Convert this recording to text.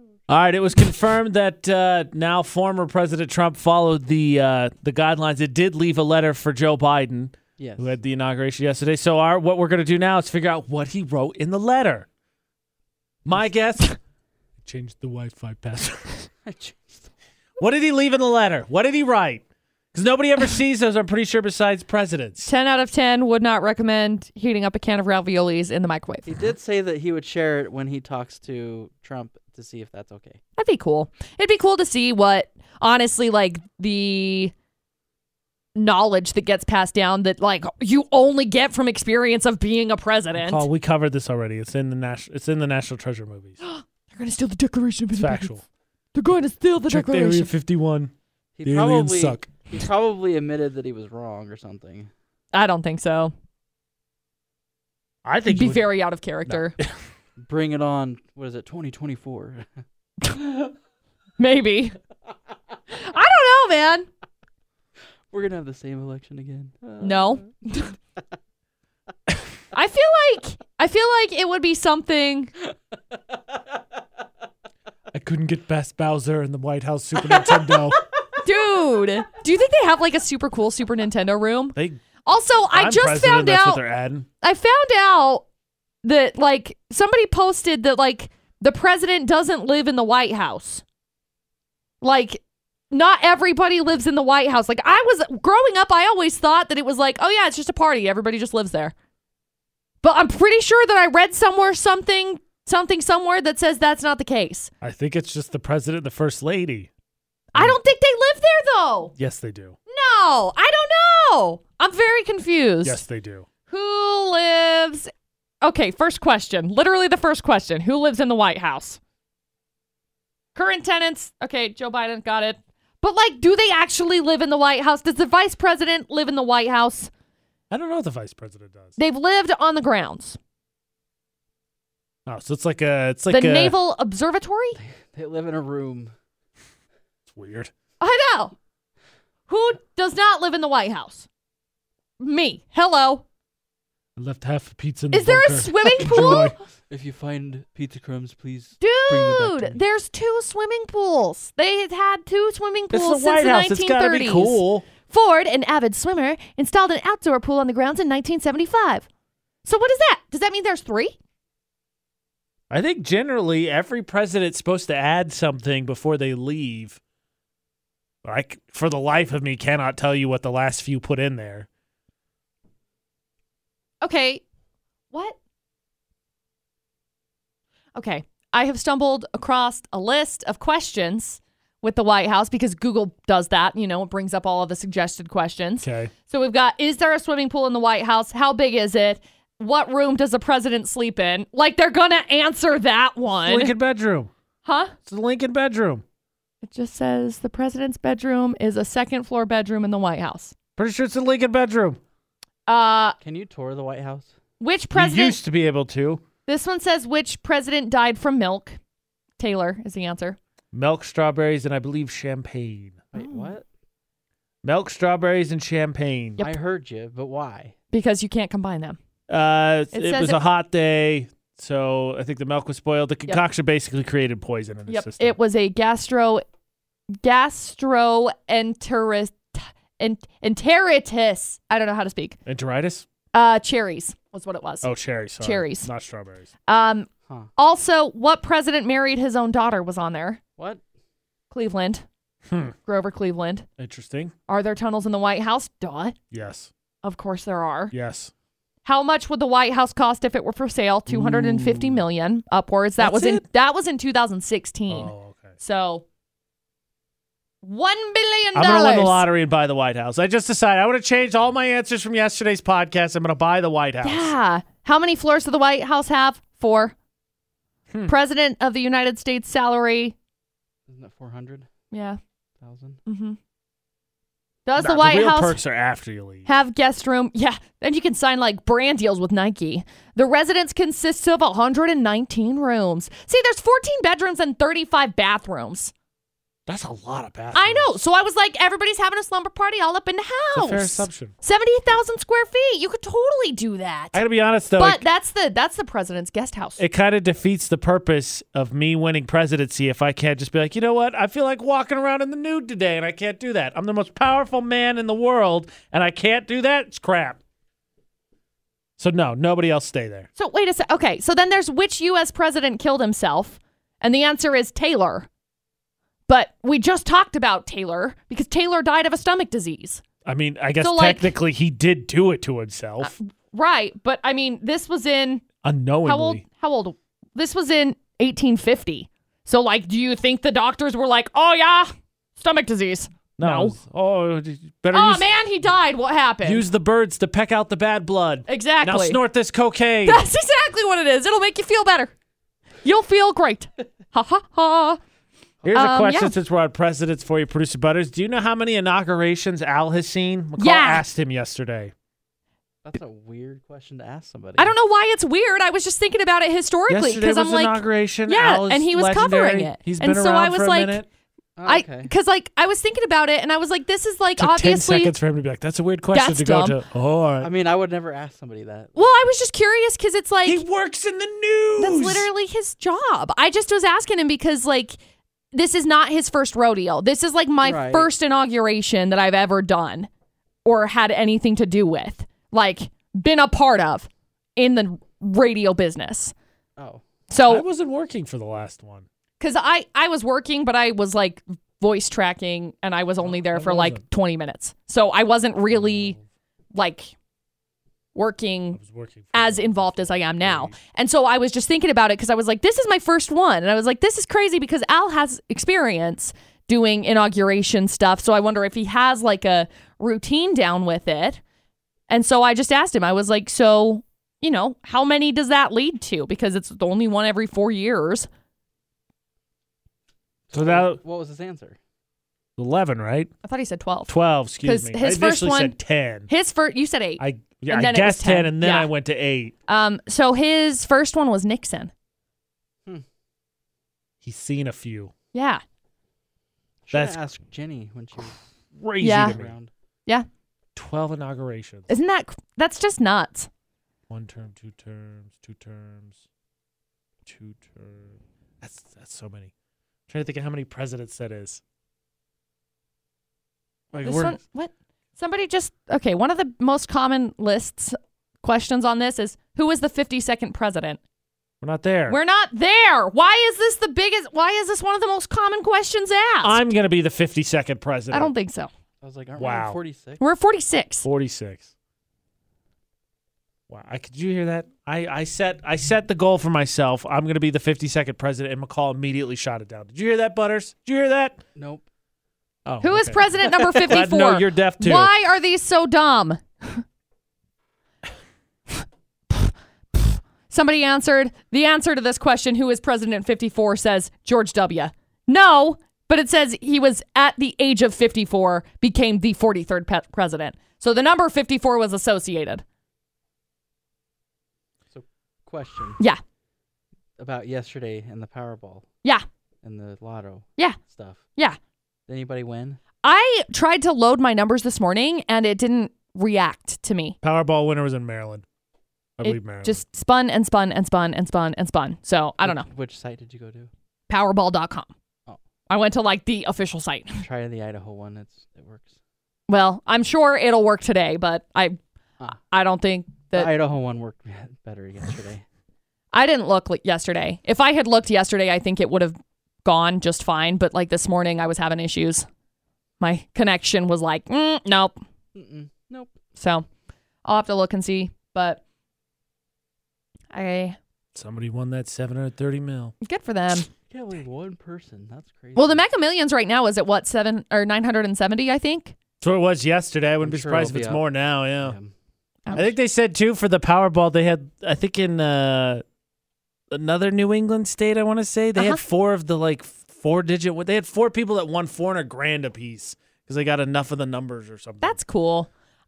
right, it was confirmed that uh, now former President Trump followed the uh, the guidelines. It did leave a letter for Joe Biden, Yes. who had the inauguration yesterday. So our what we're going to do now is figure out what he wrote in the letter. My guess, changed the Wi-Fi password. what did he leave in the letter? What did he write? Because nobody ever sees those. I'm pretty sure besides presidents. 10 out of 10 would not recommend heating up a can of raviolis in the microwave. He did say that he would share it when he talks to Trump to see if that's okay. That'd be cool. It'd be cool to see what, honestly, like the knowledge that gets passed down that, like, you only get from experience of being a president. Oh, we covered this already. It's in the national. It's in the National Treasure movies. They're going to steal the Declaration of It's Independence. factual. They're going to steal the Check the Declaration. Area 51. He The aliens probably suck. he probably admitted that he was wrong or something. I don't think so. I It'd you be would- very out of character. Bring it on. What is it? 2024. Maybe. I don't know, man. We're gonna have the same election again. Uh, No. I feel like I feel like it would be something I couldn't get past Bowser and the White House Super Nintendo. Dude, do you think they have like a super cool Super Nintendo room? They, Also, I I'm just president, found that's What out they're adding. I found out that like somebody posted that like the president doesn't live in the White House. Like not everybody lives in the White House. Like I was growing up, I always thought that it was like, oh yeah, it's just a party. Everybody just lives there. But I'm pretty sure that I read somewhere something something somewhere that says that's not the case. I think it's just the president, and the first lady. Hmm. I don't think they live there though. Yes, they do. No, I don't know. I'm very confused. Yes, they do. Who lives? Okay, first question. Literally the first question. Who lives in the White House? Current tenants. Okay, Joe Biden got it. But like, do they actually live in the White House? Does the vice president live in the White House? I don't know what the vice president does. They've lived on the grounds. Oh, so it's like a, it's like the a, Naval Observatory? They live in a room. It's weird. I know. Who does not live in the White House? Me. Hello. I left half a pizza in the Is there a bunker. swimming Enjoy. pool? If you find pizza crumbs, please bring them back to Dude, me. there's two swimming pools. They had had two swimming It's pools the since White the House. 1930s. It's gotta be cool. Ford, an avid swimmer, installed an outdoor pool on the grounds in 1975. So what is that? Does that mean there's three? I think generally every president's supposed to add something before they leave. I c- for the life of me cannot tell you what the last few put in there. Okay. What? Okay. I have stumbled across a list of questions with the White House because Google does that. You know, it brings up all of the suggested questions. Okay. So we've got is there a swimming pool in the White House? How big is it? What room does the president sleep in? Like they're gonna answer that one. Lincoln bedroom. Huh? It's the Lincoln bedroom. It just says the president's bedroom is a second floor bedroom in the White House. Pretty sure it's the Lincoln bedroom. Uh Can you tour the White House? which You president used to be able to. this one says which president died from milk? Taylor is the answer. Milk, strawberries, and I believe champagne. Oh. Wait, what? Milk, strawberries, and champagne. Yep. I heard you, but why? Because you can't combine them. Uh, it, It says was it- a hot day, so I think the milk was spoiled. The concoction basically created poison in the Yep. system. It was a gastro gastroenteritis ent- enteritis. I don't know how to speak. Enteritis? Uh cherries was what it was. Oh, cherries. Sorry. Cherries. Not strawberries. Um, Huh? also, what president married his own daughter was on there? What? Cleveland. Hmm. Grover Cleveland. Interesting. Are there tunnels in the White House? Duh. Yes. Of course there are. Yes. How much would the White House cost if it were for sale? Two hundred and fifty Ooh. million upwards. That That's was in it? that was in 2016. Oh, okay. So 1 billion I'm gonna win the dollars. lottery and buy the White House. I just decided I want to change all my answers from yesterday's podcast. I'm gonna buy the White House. Yeah. How many floors does the White House have? 4. Hmm. President of the United States salary. Isn't that four hundred Yeah. thousand? Mhm. Does Nah, the White real House perks are after you leave. have guest room. Yeah, then you can sign like brand deals with Nike. The residence consists of 119 rooms. See, there's 14 bedrooms and 35 bathrooms. That's a lot of bathrooms. I know. So I was like, everybody's having a slumber party all up in the It's a fair house. assumption. Seventy thousand square feet. You could totally do that. I gotta be honest though. but it- that's the that's the president's guest house. it kind of defeats the purpose of me winning presidency if I can't just be like, you know what? I feel like walking around in the nude today and I can't do that. I'm the most powerful man in the world and I can't do that. It's crap. So, no, nobody else stay there. so wait a sec. Okay, so then there's which U.S. president killed himself, and the answer is Taylor. But we just talked about Taylor because Taylor died of a stomach disease. I mean, I guess So, like- technically he did do it to himself Right, but I mean, this was in unknowingly. how old? How old? This was in 1850. So, like, do you think the doctors were like, "Oh yeah, stomach disease"? no. No. Oh, better Oh use, man, he died. What happened? use the birds to peck out the bad blood. exactly. Now snort this cocaine. That's exactly what it is. It'll make you feel better. You'll feel great. ha ha ha. Here's a Um, question yeah. since we're on presidents for you, producer Butters. Do you know how many inaugurations Al has seen? McCall Yeah. asked him yesterday. That's a weird question to ask somebody. I don't know why it's weird. I was just thinking about it historically Yesterday because was I'm like, inauguration. yeah, Al is and he was legendary. covering it. He's been And so around I was for a like, minute. Oh, I okay. because like I was thinking about it and I was like, this is like Took ten obviously. seconds for him to be like, "That's a weird question That's to go dumb. to." Oh, all right. I mean, I would never ask somebody that. Well, I was just curious because it's like he works in the news. that's literally his job. I just was asking him because like this is not his first rodeo. This is like my Right. first inauguration that I've ever done or had anything to do with, like been a part of in the radio business. Oh, I So wasn't working for the last one. because I I was working, but I was like voice tracking, and I was only there that Oh. for like wasn't- 20 minutes, so I wasn't really like I working was working for as involved as I am now. And so I was just thinking about it because I was like, this is my first one. And I was like, this is crazy because Al has experience doing inauguration stuff. So I wonder if he has like a routine down with it. And so I just asked him, I was like, so, you know, how many does that lead to? Because it's the only one every four years. So that what was his answer? eleven, right? I thought he said 12. Twelve. 'Cause Excuse me. his I first initially one- said ten. His first, you said eight. I yeah, and I then it was guessed 10, 10, and then yeah. I went to eight. Um, so his first one was Nixon. He's seen a few. Yeah. Should That's- have asked Jenny when she was Crazy Yeah. to me. around. Twelve inaugurations. Isn't that, that's just nuts. One term, two terms, two terms, two terms. That's that's so many. I'm trying to think of how many presidents that is. Like This we're one, what? Somebody just okay. One of the most common lists questions on this is who is the 52nd president? we're not there. We're not there. Why is this the biggest? Why is this one of the most common questions asked? I'm gonna be the 52nd I president. don't think so. I was like, aren't Wow. forty six? We're 46. 46. Wow! I, could you hear that? I, I set I set the goal for myself. I'm gonna be the 52nd president, and McCall immediately shot it down. Did you hear that, Butters? Did you hear that? Nope. Oh, Who is okay. president number Glad 54? to know you're deaf too. Why are these so dumb? Somebody answered the answer to this question who is president 54 says George W. No, but it says he was at the age of 54 became the 43rd pe- president. So the number 54 was associated. Question Yeah. about yesterday and the Powerball Yeah. and the Lotto. Yeah. Stuff. Yeah. Did anybody win? I tried to load my numbers this morning and it didn't react to me. Powerball winner was in Maryland. I believe It Maryland. just spun and spun and spun and spun and spun. So I don't know. Which- Which site did you go to? powerball.com. Oh. I went to like the official site. Try the Idaho one. It's it works. Well, I'm sure it'll work today, but I Ah. I don't think The, that Idaho one worked better yesterday. I didn't look li- yesterday. If I had looked yesterday, I think it would have gone just fine, but like this morning I was having issues. My connection was like, mm, nope. Mm-mm. Nope. So I'll have to look and see, but I Somebody won that 730 mil. good for them. Yeah, only one person. That's crazy. Well, the Mega Millions right now is at what 7 or 970, I think. That's what it was yesterday. I wouldn't be I'm sure surprised if it'll be it's up. more now. Yeah. Yeah. I think they said too for the Powerball they had I think in uh another New England state I want to say they Uh-huh. had four of the like four digit they had four people that won 400 grand apiece because they got enough of the numbers or something. That's cool.